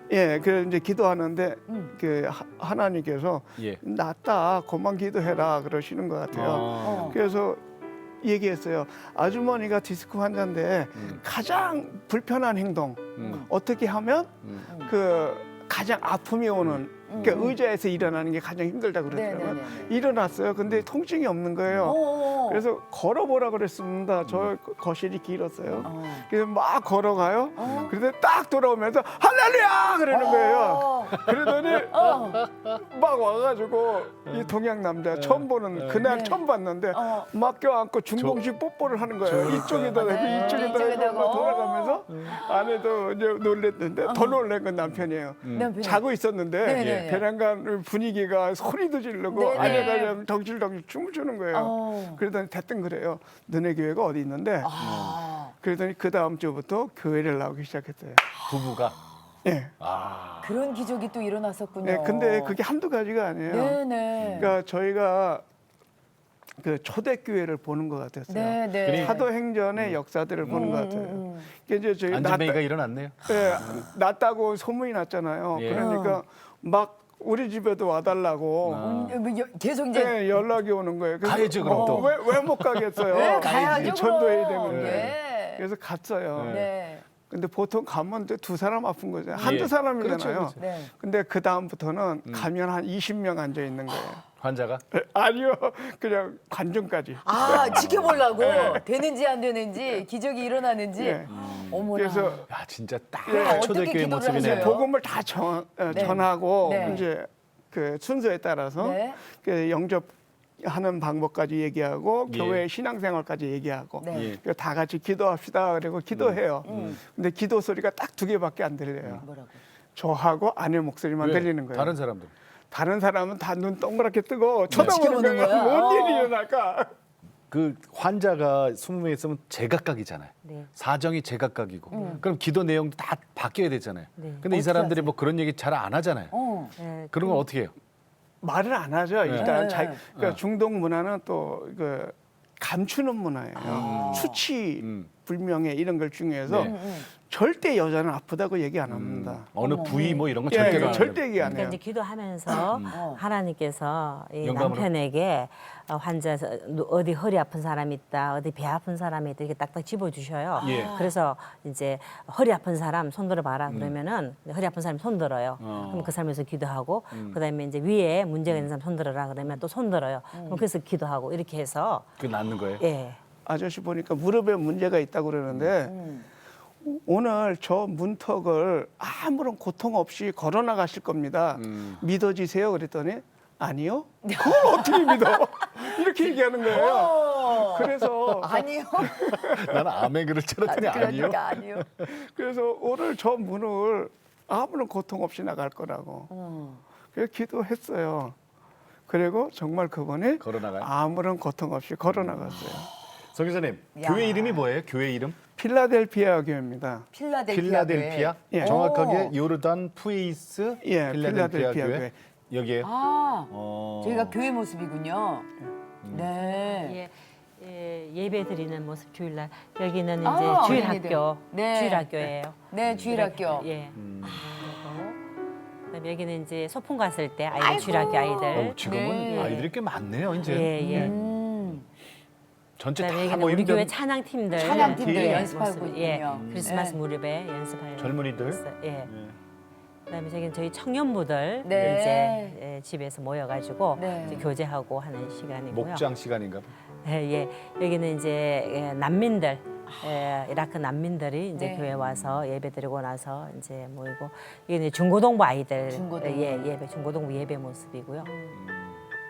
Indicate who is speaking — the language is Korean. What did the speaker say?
Speaker 1: 예, 그래서 이제 기도하는데
Speaker 2: 음.
Speaker 1: 그 하- 하나님께서
Speaker 3: 예.
Speaker 1: 낫다, 그만 기도해라 그러시는 것 같아요.
Speaker 3: 어.
Speaker 1: 그래서 얘기했어요. 아주머니가 디스크 환자인데
Speaker 3: 음.
Speaker 1: 가장 불편한 행동
Speaker 3: 음.
Speaker 1: 어떻게 하면
Speaker 3: 음.
Speaker 1: 그 가장 아픔이 오는 그러니까 의자에서 일어나는 게 가장 힘들다 그러더라고요.
Speaker 2: 네네네.
Speaker 1: 일어났어요. 근데 통증이 없는 거예요.
Speaker 2: 어.
Speaker 1: 그래서 걸어보라 그랬습니다. 저 거실이 길었어요.
Speaker 2: 어.
Speaker 1: 그래서 막 걸어가요.
Speaker 2: 어.
Speaker 1: 그런데 딱 돌아오면서 할렐루야 그러는 거예요.
Speaker 2: 어.
Speaker 1: 그러더니
Speaker 2: 어.
Speaker 1: 막 와가지고 이 동양 남자 처음 보는 그날
Speaker 2: 네.
Speaker 1: 처음 봤는데
Speaker 2: 어.
Speaker 1: 막 껴안고 중공식 뽀뽀를 하는 거예요. 이쪽에다 대고
Speaker 2: 네,
Speaker 1: 이쪽에다. 대고 돌아가면서 아내도 이제 놀랬는데 더 놀란 건 남편이에요.
Speaker 2: 남편이.
Speaker 1: 자고 있었는데
Speaker 2: 네네네.
Speaker 1: 베란간 분위기가 소리도 지르고
Speaker 2: 네 네.
Speaker 1: 아내가 좀 덩실덩실 춤을 추는 거예요.
Speaker 2: 어.
Speaker 1: 그러 더니 대뜸 그래요. 너네 교회가 어디 있는데?
Speaker 2: 아,
Speaker 1: 그러더니 그 다음 주부터 교회를 나오기 시작했어요.
Speaker 3: 부부가.
Speaker 1: 예.
Speaker 3: 아.
Speaker 2: 그런 기적이 또 일어났었군요.
Speaker 1: 예, 근데 그게 한두 가지가 아니에요.
Speaker 2: 네네.
Speaker 1: 그러니까 저희가 그 초대교회를 보는 것 같았어요.
Speaker 2: 네네.
Speaker 3: 그러니까
Speaker 1: 사도 행전의 역사들을 보는 것 같아요.
Speaker 2: 음,
Speaker 1: 그러니까 이제 저희
Speaker 3: 안전뱅이가 일어났네요.
Speaker 1: 예, 낫다고 소문이 났잖아요.
Speaker 3: 예.
Speaker 1: 그러니까 막 우리 집에도 와달라고
Speaker 2: 음, 뭐 여- 계속 이제
Speaker 1: 예, 연락이 오는 거예요. 그래서
Speaker 3: 가야죠, 그럼 또.
Speaker 1: 왜왜 못 가겠어요?
Speaker 2: 네, 가야죠.
Speaker 1: 전도해야
Speaker 2: 그럼.
Speaker 1: 되는데.
Speaker 2: 네.
Speaker 1: 그래서 갔어요.
Speaker 2: 네.
Speaker 1: 근데 보통 가면 이제 두 사람 아픈 거죠. 한두
Speaker 3: 예.
Speaker 1: 사람이잖아요.
Speaker 3: 그렇죠, 그렇죠.
Speaker 2: 네.
Speaker 1: 근데 그 다음부터는
Speaker 3: 음.
Speaker 1: 가면 한 20명 앉아 있는 거예요.
Speaker 3: 환자가.
Speaker 1: 아니요, 그냥 관중까지.
Speaker 2: 아 지켜보려고 되는지 안 되는지 기적이 일어나는지
Speaker 1: 예.
Speaker 2: 어머나.
Speaker 1: 그래서
Speaker 3: 야 진짜 딱
Speaker 1: 예.
Speaker 2: 어떻게
Speaker 3: 초대교회
Speaker 2: 기도를 모습이네요.
Speaker 1: 복음을 다 전, 어,
Speaker 2: 네.
Speaker 1: 전하고
Speaker 2: 네.
Speaker 1: 이제 그 순서에 따라서
Speaker 2: 네.
Speaker 1: 그 영접하는 방법까지 얘기하고
Speaker 3: 예.
Speaker 1: 교회 신앙생활까지 얘기하고
Speaker 2: 네.
Speaker 3: 예.
Speaker 1: 그다 같이 기도합시다 그리고 기도해요.
Speaker 2: 음.
Speaker 1: 근데 기도 소리가 딱 두 개밖에 안 들려요.
Speaker 2: 뭐라고?
Speaker 1: 저하고 아내 목소리만
Speaker 3: 왜?
Speaker 1: 들리는 거예요.
Speaker 3: 다른 사람들.
Speaker 1: 다른 사람은 다 눈 동그랗게 뜨고 쳐다보는
Speaker 2: 지켜보는
Speaker 1: 거예요.
Speaker 2: 거야?
Speaker 1: 뭔
Speaker 2: 어.
Speaker 1: 일이 일어날까?
Speaker 3: 그 환자가 20명 있으면 제각각이잖아요.
Speaker 4: 네.
Speaker 3: 사정이 제각각이고.
Speaker 2: 음.
Speaker 3: 그럼 기도 내용도 다 바뀌어야 되잖아요.
Speaker 4: 네.
Speaker 3: 근데 이
Speaker 2: 어떻게
Speaker 3: 사람들이
Speaker 2: 하세요?
Speaker 3: 뭐 그런 얘기 잘 안 하잖아요.
Speaker 2: 어.
Speaker 4: 예,
Speaker 3: 그런 건 어떻게 해요?
Speaker 1: 말을 안 하죠. 일단
Speaker 2: 네.
Speaker 1: 자기, 그러니까
Speaker 3: 네.
Speaker 1: 중동 문화는 또 그 감추는 문화예요. 수치
Speaker 3: 음.
Speaker 1: 불명예 이런 걸 중요해서
Speaker 3: 네.
Speaker 2: 음, 음.
Speaker 1: 절대 여자는 아프다고 얘기 안 합니다.
Speaker 3: 어느. 부위 뭐 이런 거
Speaker 1: 예,
Speaker 3: 절대로 안
Speaker 1: 절대
Speaker 3: 해요.
Speaker 1: 얘기 안
Speaker 4: 그러니까
Speaker 1: 해요.
Speaker 4: 이제 기도하면서
Speaker 2: 어.
Speaker 4: 하나님께서 이
Speaker 3: 영감으로?
Speaker 4: 남편에게 어, 환자 어디 허리 아픈 사람이 있다, 어디 배 아픈 사람이 있다 이렇게 딱딱 집어 주셔요.
Speaker 3: 예.
Speaker 4: 그래서 이제 허리 아픈 사람 손들어 봐라 그러면은 허리 아픈 사람 손들어요.
Speaker 3: 어.
Speaker 4: 그럼 그 사람에서 기도하고 그다음에 이제 위에 문제가 있는 사람 손들어라 그러면 또 손들어요. 그럼 그래서 기도하고 이렇게 해서
Speaker 3: 그 낫는 거예요.
Speaker 4: 예.
Speaker 1: 아저씨 보니까 무릎에 문제가 있다고 그러는데
Speaker 2: 음.
Speaker 1: 오늘 저 문턱을 아무런 고통 없이 걸어 나가실 겁니다.
Speaker 3: 음.
Speaker 1: 믿어지세요? 그랬더니 아니요. 그걸 어떻게 믿어? 이렇게 얘기하는 거예요.
Speaker 2: 어.
Speaker 1: 그래서
Speaker 2: 아니요.
Speaker 3: 나는 아멘 그럴 줄 알았더니 아니요.
Speaker 2: 그러니까 아니요.
Speaker 1: 그래서 오늘 저 문을 아무런 고통 없이 나갈 거라고.
Speaker 2: 어.
Speaker 1: 그래서 기도했어요. 그리고 정말 그분이
Speaker 3: 걸어 나가요.
Speaker 1: 아무런 고통 없이 걸어 나갔어요.
Speaker 3: 성 기자님,
Speaker 2: 야.
Speaker 3: 교회 이름이 뭐예요? 교회 이름?
Speaker 1: 필라델피아 교회입니다.
Speaker 2: 필라델피아.
Speaker 3: 필라델피아.
Speaker 1: 예.
Speaker 3: 정확하게
Speaker 2: 오.
Speaker 3: 요르단 푸이스
Speaker 1: 예,
Speaker 3: 필라델피아
Speaker 1: 필라델피아
Speaker 3: 교회.
Speaker 1: 교회.
Speaker 3: 여기에요.
Speaker 2: 아,
Speaker 3: 어.
Speaker 2: 저희가 교회 모습이군요. 네.
Speaker 4: 예, 예, 예배 드리는 모습 주일날 여기는 이제
Speaker 2: 아,
Speaker 4: 주일학교
Speaker 2: 어린이들. 네.
Speaker 4: 주일 학교예요.
Speaker 2: 네, 주일학교.
Speaker 4: 예.
Speaker 3: 음.
Speaker 4: 그다음에 여기는 이제 소풍 갔을 때 아이들 주일 학교 아이들.
Speaker 3: 어, 지금은
Speaker 2: 네.
Speaker 3: 아이들이 꽤 많네요, 이제.
Speaker 4: 예, 예.
Speaker 2: 음.
Speaker 3: 전체
Speaker 4: 그다음에
Speaker 3: 다
Speaker 4: 여기는
Speaker 3: 모이면
Speaker 4: 우리 교회 찬양 팀들.
Speaker 2: 찬양팀들
Speaker 3: 예.
Speaker 2: 연습하고 있군요.
Speaker 4: 예, 크리스마스
Speaker 2: 네.
Speaker 4: 무렵에 연습할.
Speaker 3: 젊은이들.
Speaker 4: 예.
Speaker 3: 예.
Speaker 4: 그다음에 저기는 저희 청년부들
Speaker 2: 네.
Speaker 4: 이제 예, 집에서 모여가지고
Speaker 2: 네.
Speaker 4: 이제 교제하고 하는 시간이고요.
Speaker 3: 목장 시간인가 봐.
Speaker 4: 예, 예. 여기는 이제 예, 난민들, 예, 이라크 난민들이 이제
Speaker 2: 네.
Speaker 4: 교회 와서 예배 드리고 나서 이제 모이고 여기는 이제 중고등부 아이들,
Speaker 2: 중고등부.
Speaker 4: 예, 예배 중고등부 예배 모습이고요.